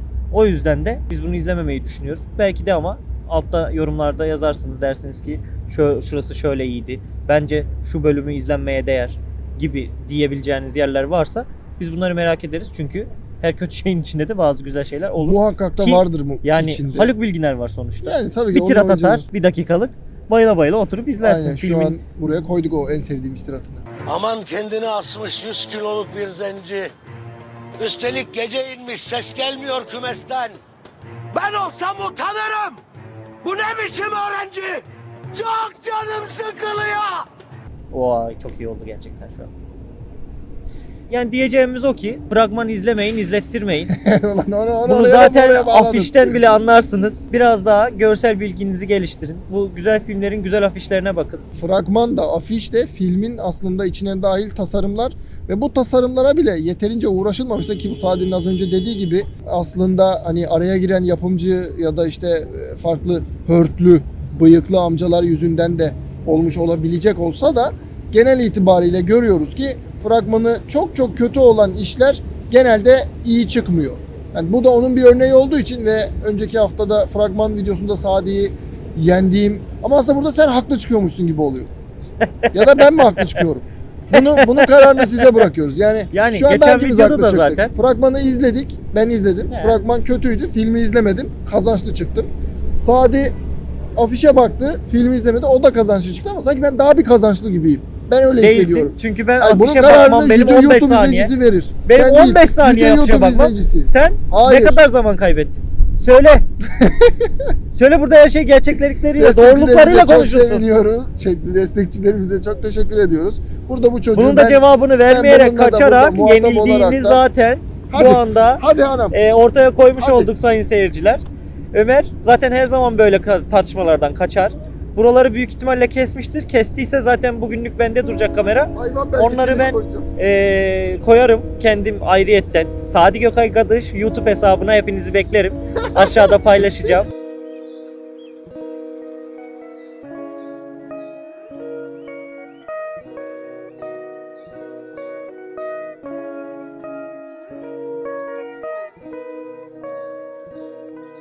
O yüzden de biz bunu izlememeyi düşünüyoruz. Belki de ama altta yorumlarda yazarsınız dersiniz ki şu şurası şöyle iyiydi. Bence şu bölümü izlenmeye değer gibi diyebileceğiniz yerler varsa biz bunları merak ederiz. Çünkü her kötü şeyin içinde de bazı güzel şeyler olur. Muhakkak da Ki- vardır mu Yani içinde. Haluk Bilginer var sonuçta. yani tabii ki bir tirat atar, bir dakikalık. Bayıla bayıla oturup izlersin Aynen filmin. şu an buraya koyduk o en sevdiğimiz tiratını. Aman kendini asmış 100 kiloluk bir zenci. Üstelik gece inmiş ses gelmiyor kümesten. Ben olsam utanırım. Bu ne biçim öğrenci? Çok canım sıkılıyor. Oha çok iyi oldu gerçekten şu an. Yani diyeceğimiz o ki fragman izlemeyin, izlettirmeyin. Ulan onu- onu Bunu zaten afişten bile anlarsınız. Biraz daha görsel bilginizi geliştirin. Bu güzel filmlerin güzel afişlerine bakın. Fragman da afiş de filmin aslında içine dahil tasarımlar ve bu tasarımlara bile yeterince uğraşılmamışsa ki bu Sadi'nin az önce dediği gibi aslında hani araya giren yapımcı ya da işte e, farklı hörtlü, bıyıklı amcalar yüzünden de olmuş olabilecek olsa da genel itibariyle görüyoruz ki fragmanı çok çok kötü olan işler genelde iyi çıkmıyor. Yani bu da onun bir örneği olduğu için ve önceki haftada fragman videosunda Sadi'yi yendiğim ama aslında burada sen haklı çıkıyormuşsun gibi oluyor. ya da ben mi haklı çıkıyorum? Bunu bunun kararını size bırakıyoruz. Yani, Yani şu an geçen videoda haklı da çıktık? zaten- Fragmanı izledik. Ben izledim. He. Fragman kötüydü. Filmi izlemedim. Kazançlı çıktım. Sadi afişe baktı. Filmi izlemedi. O da kazançlı çıktı ama sanki ben daha bir kazançlı gibiyim. Ben öyle Değilsin. hissediyorum. Çünkü ben Yani afişe bakmam benim yüce 15 YouTube saniye. verir. Benim Sen değil, 15 saniye yüce afişe bakmam. izleyicisi. Sen Hayır. ne kadar zaman kaybettin? Söyle. Söyle burada her şey gerçeklikleriyle, doğruluklarıyla konuşulsun. seviniyoruz. Şey, destekçilerimize çok teşekkür ediyoruz. Burada bu çocuğu Bunun da ben... cevabını vermeyerek kaçarak burada yenildiğini da- zaten Hadi. bu anda Hadi anam. e, ortaya koymuş Hadi. olduk sayın seyirciler. Ömer zaten her zaman böyle tartışmalardan kaçar. Buraları büyük ihtimalle kesmiştir. Kestiyse zaten bugünlük bende duracak kamera. Hayvan Onları ben- koyacağım. Ee, koyarım kendim ayrıyetten. Sadi Gökay Gadış YouTube hesabına hepinizi beklerim. Aşağıda paylaşacağım.